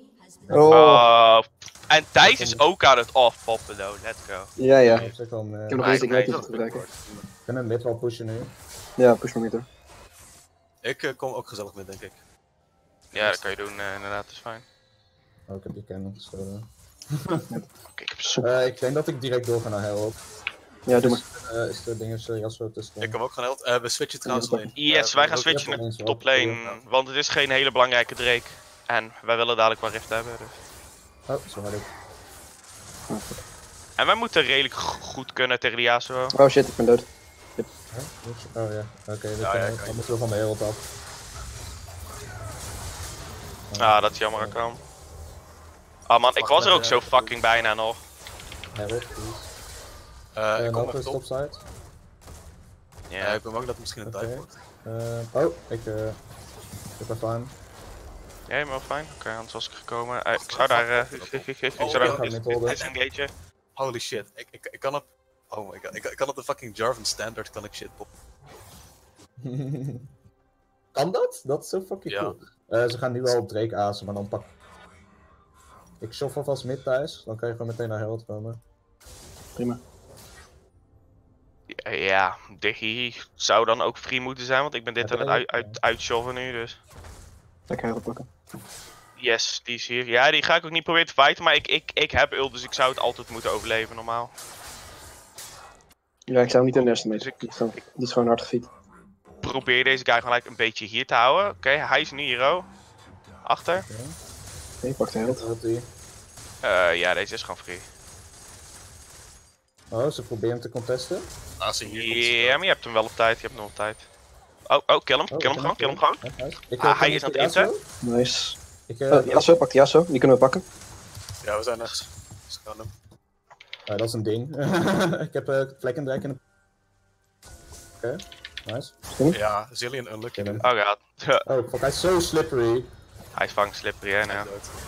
Oh, en Thijs is ook aan het offpoppen though, let's go. ja, ja. Eh, Ik heb nog eens te gebruiken. We kunnen mid wel pushen nu. Ja, push maar meter. Ik kom ook gezellig mee, denk ik. Ja, dat kan je doen, eh, inderdaad, dat is fijn. Oh, ik heb die cannon gestolen. Oké, ik heb zo... Eh, ik denk dat ik direct door ga naar Herald. Ja, doe maar. Eh, is er dingen zo tussen? Ik heb ook gewoon heel. eh, we switchen trouwens alleen. Yes, wij gaan switchen naar top lane, Ja. want het is geen hele belangrijke Drake. En wij willen dadelijk wel Rift hebben. Dus. Oh, zo had ik. En wij moeten redelijk go- goed kunnen tegen de Yasuo. Oh shit, ik ben dood. Oh ja, oké. dan moeten we van de Herald af. Ah, dat is jammer, Akram. Ah man, ik was er eh, ook zo fucking bijna nog. Please. Eh, Eh, ik kom even top. topside. Ja. Ik ben bang dat het misschien een tijd wordt. Eh, oh, ik, eh, ik ben fijn. Ja, helemaal fijn. Oké, anders was ik gekomen. Eh, ik zou daar... eh, ik, zou daar disengage. Holy shit. Ik, ik, ik kan op. Oh my god. Ik, ik kan op de fucking Jarvan standard kan ik shit pop. kan dat? Dat is zo fucking cool. Eh, ze gaan nu wel op Drake azen, maar dan pak... Ik shuffle vast mid thuis, dan kan je gewoon meteen naar Herald komen. Prima. Ja, ja, Diggy zou dan ook free moeten zijn, want ik ben dit Ja, aan het uit, uit, uitshoven nu, dus... Lekker heel pakken. Yes, die is hier. Ja, die ga ik ook niet proberen te fighten, maar ik, ik, ik heb ult, dus ik zou het altijd moeten overleven, normaal. Ja, ik zou hem niet. Dus ik- Die is gewoon, die is gewoon hard gefiet. Probeer deze guy gelijk een beetje hier te houden. Oké, hij is nu hier, oh. Achter. Oké, pak de held. Eh, ja, deze is gewoon free. Oh, ze proberen hem te contesten. Als hij hier Ja, maar je hebt hem wel op tijd, je hebt hem nog op tijd. Oh, oh, kill hem, Oh, kill hem gewoon, kill hem gewoon. Ik, Ah, eh, hij is aan het Yasuo. Nice. Ik, eh, Oh, Yasuo, pak de Yasuo. Die kunnen we pakken. Ja, we zijn gaan hem. ah, dat is een ding. ik heb eh vlekkendrek in de... Oké, nice. Ja, Zillion unlucky. Oh god. Oh, fuck, hij is zo slippery. hij is fucking slippery, hè, nou.